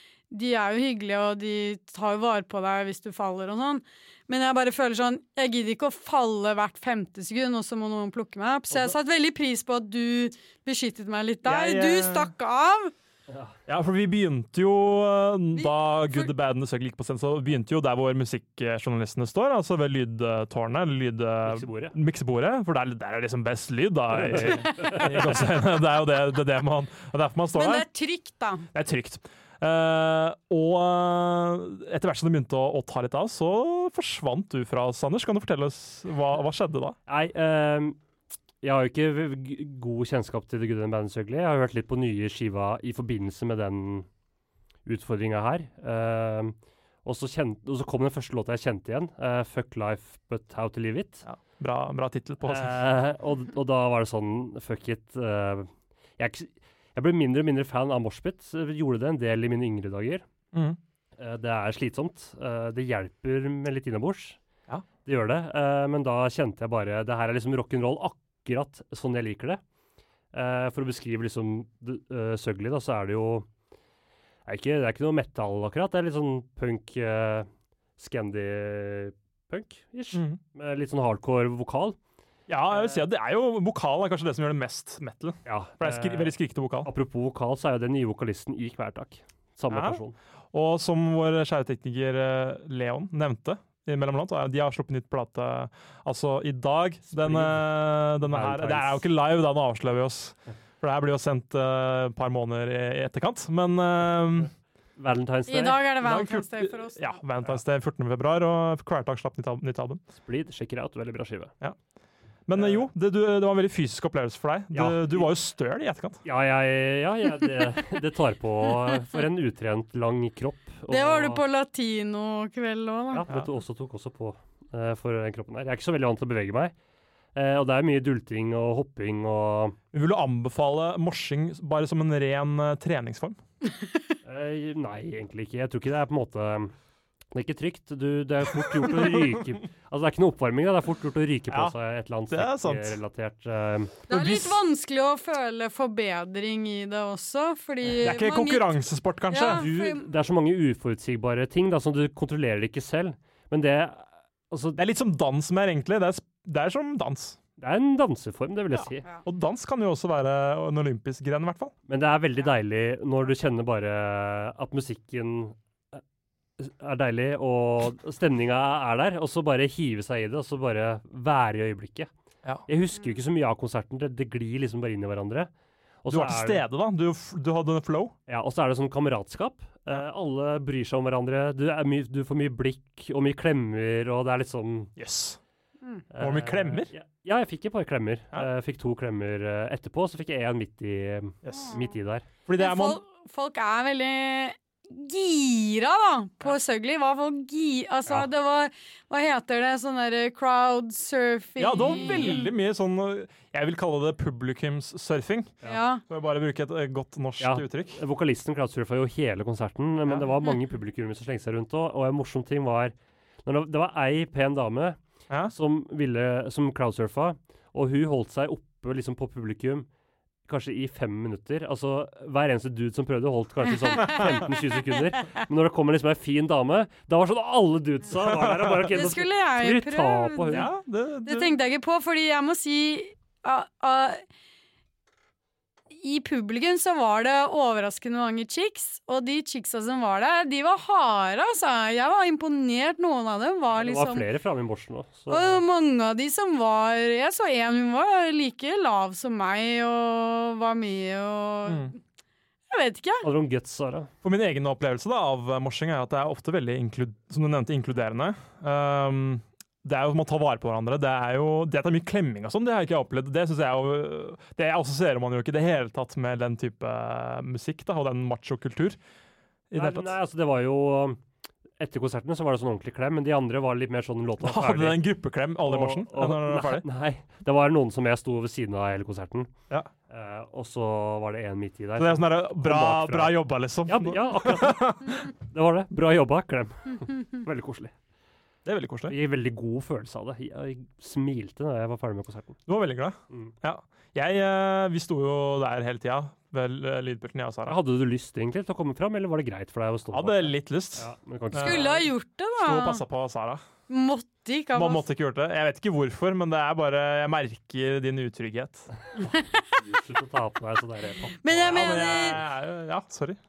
de er jo hyggelige, og de tar jo vare på deg hvis du faller og sånn. Men jeg bare føler sånn Jeg gidder ikke å falle hvert femte sekund, og så må noen plukke meg opp. Så jeg satte veldig pris på at du beskyttet meg litt der. Jeg, eh, Du stakk av. Ja, for vi begynte jo eh, da for- Good the Bad and the Suckle gikk på scenen, så begynte jo der hvor musikkjournalistene står, altså ved lydtårnet, eller lyd... eh, Miksebordet. Miksebordet, for der, der er liksom best lyd, da. I, i gåseøyne. det er jo det, det, er det man, det er derfor man står Men det der. er trygt, da. Det er trygt. Eh, og eh, etter hvert som det begynte å, å ta litt av, så forsvant du fra oss, Anders. Kan du fortelle oss hva, hva skjedde da? Nei, ehm, jeg har jo ikke v- g- god kjennskap til The Good and Bad and Ugly. Jeg har hørt litt på nye skiva i forbindelse med den utfordringa her. Ehm, og, så kjen- og så kom den første låta jeg kjente igjen, eh, 'Fuck Life But How To Live It'. Bra, bra tittel på Eh, og, og da var det sånn Fuck it. eh, jeg, er ikke s- jeg ble mindre og mindre fan av moshpit. så jeg Gjorde det en del i mine yngre dager. Mm. Eh, Det er slitsomt. Eh, Det hjelper med litt innabords. Ja. Det gjør det. Eh, Men da kjente jeg bare Det her er liksom rock'n'roll akkurat sånn jeg liker det. Eh, For å beskrive liksom Søgli, da, så er det jo det er ikke, det er ikke noe metal akkurat. Det er litt sånn punk eh, Scandy-punk-ish. Mm. Med litt sånn hardcore vokal. Ja, jeg vil si at det er jo vokal er kanskje det som gjør det mest metal. Ja, For det er skri eh, veldig skrikete vokal. Apropos vokal, så er jo den nye vokalisten i Kvelertak. Samme Ja. person. Og som vår kjære tekniker eh, Leon nevnte, i mellomland, så er- de har sluppet nytt plate altså i dag. Denne, denne her, det er jo ikke live, da, nå avslører vi oss. For det her blir jo sendt eh, et par måneder i i etterkant. Men eh, Valentine's Day, I dag er det i dag Valentine's Day fjorten- for oss. Ja, Valentine's Day 14. februar, og Kvelertak slapp nytt, al- nytt album. Spleed, check it out. Veldig bra skive. Men eh, jo, det, du, det var en veldig fysisk opplevelse for deg. Du, Ja. du var jo støl i etterkant. Ja, ja, ja, ja det, det tar på for en utrent, lang kropp. og- Det var du på latinokveld òg, da. Ja, det to- også tok også på eh, for den kroppen der. Jeg er ikke så veldig vant til å bevege meg. Eh, og det er mye dulting og hopping og Vi ville anbefale morsing bare som en ren eh, treningsform. eh, Nei, egentlig ikke. Jeg tror ikke det er på en måte Det er ikke trygt. Du, det er fort gjort å ryke Altså, det er ikke noe oppvarming, da. Det er fort gjort å ryke på Ja, seg et eller annet det er sant. strekkrelatert eh, Det er Men litt hvis- vanskelig å føle forbedring i det også, fordi Det er ikke mange- konkurransesport, kanskje? Ja. du, Det er så mange uforutsigbare ting da, som du kontrollerer ikke selv. Men det Altså, Det er litt som dans mer, egentlig. Det er, sp- det er som dans. det er en danseform, det vil jeg si. Og dans kan jo også være en olympisk gren, i hvert fall. Men det er veldig deilig når du kjenner bare at musikken eh, er deilig, og stemninga er der, og så bare hive seg i det, og så bare være i øyeblikket. Ja. Jeg husker jo ikke så mye av konserten, det, det glir liksom bare inn i hverandre. Og Du så var til er det- stede, da. Du, f- du hadde flow. Ja, og så er det sånn kameratskap. Eh, alle bryr seg om hverandre. Du, er mye- du får mye blikk og mye klemmer, og det er litt sånn Jøss. eh, Var det mye klemmer? Ja, ja, jeg fikk et par klemmer. Ja. Eh, fikk to klemmer eh, etterpå, så fikk jeg én midt i, Yes. midt i der. Fordi det er Men man folk, folk er veldig gira, da, på Søgli. Var folk gi... Altså, Ja. det var Hva heter det? Sånn derre crowdsurfing Ja, det var veldig mye sånn Jeg vil kalle det publikumssurfing. Ja. For å bare bruke et eh, godt norsk Ja. uttrykk. Vokalisten crowdsurfa jo hele konserten, men Ja. det var Mm. mange publikummere som slengte seg rundt òg. Og en morsom ting var når det, det var ei pen dame Ja. som, ville, som crowdsurfa, og hun holdt seg oppe liksom, på publikum kanskje i fem minutter. Altså, hver eneste dude som prøvde, holdt kanskje sånn 15-20 sekunder. Men når det kommer liksom ei en fin dame, da var sånn alle dudesa var der og bare ok, Det nå skal skulle jeg vi ta på hun. prøvd. Ja, det, Det tenkte jeg ikke på, fordi jeg må si ah, ah, I publikum så var det overraskende mange chicks, og de chicksa som var der, de var harde, altså. Jeg var imponert. Noen av dem var Det var liksom flere framme i morsen òg, så og mange av de som var Jeg så en hun var like lav som meg og var med og Mm. Jeg vet ikke. Handler om guts, Sara. For min egen opplevelse da, av eh, morsing er at det er ofte veldig inklud som du nevnte, inkluderende. Um, det er jo om å ta vare på hverandre. Det er jo det at det er mye klemming og sånn, det har jeg ikke opplevd. Det synes jeg jo, det assosierer man jo ikke i det hele tatt med den type musikk da, og den machokultur. Nei, I det hele men tatt. nei, altså, det var jo Etter konsertene så var det sånn ordentlig klem, men de andre var litt mer sånn låta Da var hadde det ferdig. en gruppeklem alle i morsen. Og- og- Når den var ferdig. Nei, nei, det var noen som jeg sto ved siden av hele konserten. Ja. Eh, og så var det en midt i der. Så det er sånn der, bra, bakfra. bra jobba, liksom. Ja, ja, akkurat. Det var det. Bra jobba. Klem. Veldig koselig. Det er veldig koselig. Jeg gir veldig god følelse av det. Jeg smilte da jeg var ferdig med konserten. Du var veldig glad. Mm. Ja. Jeg, eh, vi sto jo der hele tida ved eh, lydpulten, jeg og Sara. Hadde du lyst egentlig til å komme fram, eller var det greit for deg å stå Hadde litt lyst. Ja, men du kan ikke Skulle ha gjort det, Sto og da. passa på Sara. Måtte ikke Man ha måtte ikke gjort det. Jeg vet ikke hvorfor, men det er bare Jeg merker din utrygghet. slutte å ta på deg så der pappa. Men jeg Ja, men eh, jeg mener er jo- Ja, sorry.